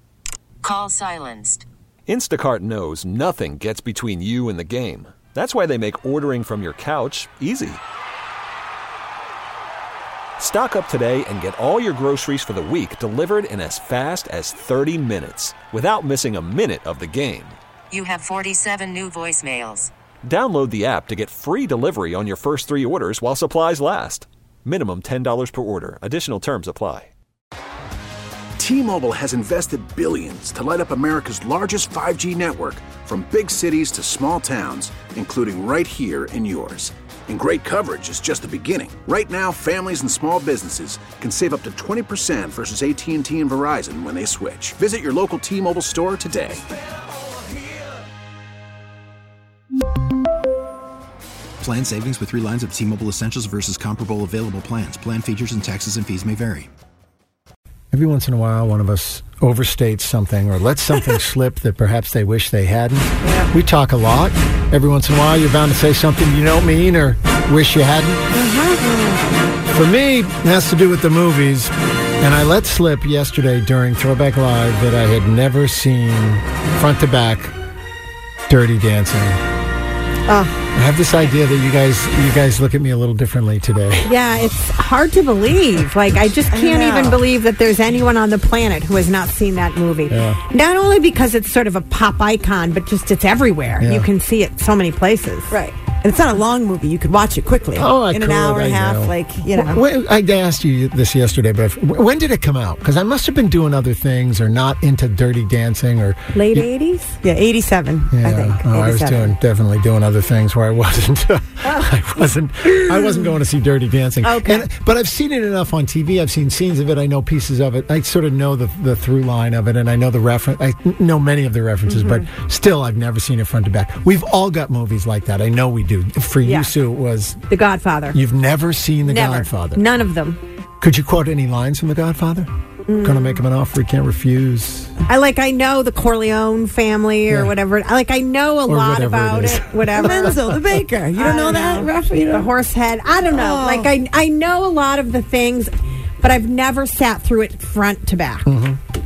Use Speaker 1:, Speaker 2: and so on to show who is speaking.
Speaker 1: Call silenced.
Speaker 2: Instacart knows nothing gets between you and the game. That's why they make ordering from your couch easy. Stock up today and get all your groceries for the week delivered in as fast as 30 minutes without missing a minute of the game.
Speaker 1: You have 47 new voicemails.
Speaker 2: Download the app to get free delivery on your first three orders while supplies last. Minimum $10 per order. Additional terms apply.
Speaker 3: T-Mobile has invested billions to light up America's largest 5G network from big cities to small towns, including right here in yours. And great coverage is just the beginning. Right now, families and small businesses can save up to 20% versus AT&T and Verizon when they switch. Visit your local T-Mobile store today.
Speaker 4: Plan savings with three lines of T Mobile Essentials versus comparable available plans. Plan features and taxes and fees may vary.
Speaker 5: Every once in a while, one of us overstates something or lets something slip that perhaps they wish they hadn't. We talk a lot. Every once in a while, you're bound to say something you don't mean or wish you hadn't. For me, it has to do with the movies. And I let slip yesterday during Throwback Live that I had never seen front to back Dirty Dancing. I have this idea that you guys you guys look at me a little differently today.
Speaker 6: Yeah, it's hard to believe. Like, I just can't even believe that there's anyone on the planet who has not seen that movie. Not only because it's sort of a pop icon, but just it's everywhere.
Speaker 5: Yeah.
Speaker 6: You can see it so many places.
Speaker 7: Right. And it's not a long movie. You could watch it quickly.
Speaker 5: Oh, I
Speaker 7: in
Speaker 5: could,
Speaker 7: an hour and a
Speaker 5: I
Speaker 7: half.
Speaker 5: know.
Speaker 7: Like you know.
Speaker 5: When, I asked you this yesterday, but if, when did it come out? Because I must have been doing other things or not into dirty dancing or.
Speaker 6: Late 80s?
Speaker 7: Yeah, eighty-seven. I think.
Speaker 5: oh, I was
Speaker 7: 87.
Speaker 5: doing definitely doing other things where I wasn't.
Speaker 6: Oh.
Speaker 5: I wasn't. I wasn't going to see Dirty Dancing.
Speaker 6: Okay.
Speaker 5: And- but I've seen it enough on TV. I've seen scenes of it. I know pieces of it. I sort of know the, the through line of it, and I know the reference. I know many of the references,
Speaker 6: Mm-hmm.
Speaker 5: but still, I've never seen it front to back. We've all got movies like that. I know we do. For
Speaker 6: Yeah.
Speaker 5: you, Sue, it was
Speaker 6: The Godfather.
Speaker 5: you've never seen The
Speaker 6: Never.
Speaker 5: Godfather.
Speaker 6: None of them.
Speaker 5: Could you quote any lines from The Godfather? Gonna make him an offer he can't refuse.
Speaker 6: I like, I know the Corleone family or
Speaker 5: Yeah.
Speaker 6: whatever. I like, I know a
Speaker 5: Or
Speaker 6: lot
Speaker 5: whatever it
Speaker 6: about
Speaker 5: is.
Speaker 6: it. Whatever.
Speaker 7: Menzel, the baker. You don't
Speaker 6: I
Speaker 7: know that? Ralph? You
Speaker 6: The
Speaker 7: don't-
Speaker 6: horse head. I don't know.
Speaker 7: Oh.
Speaker 6: Like I, I know a lot of the things, but I've never sat through it front to back.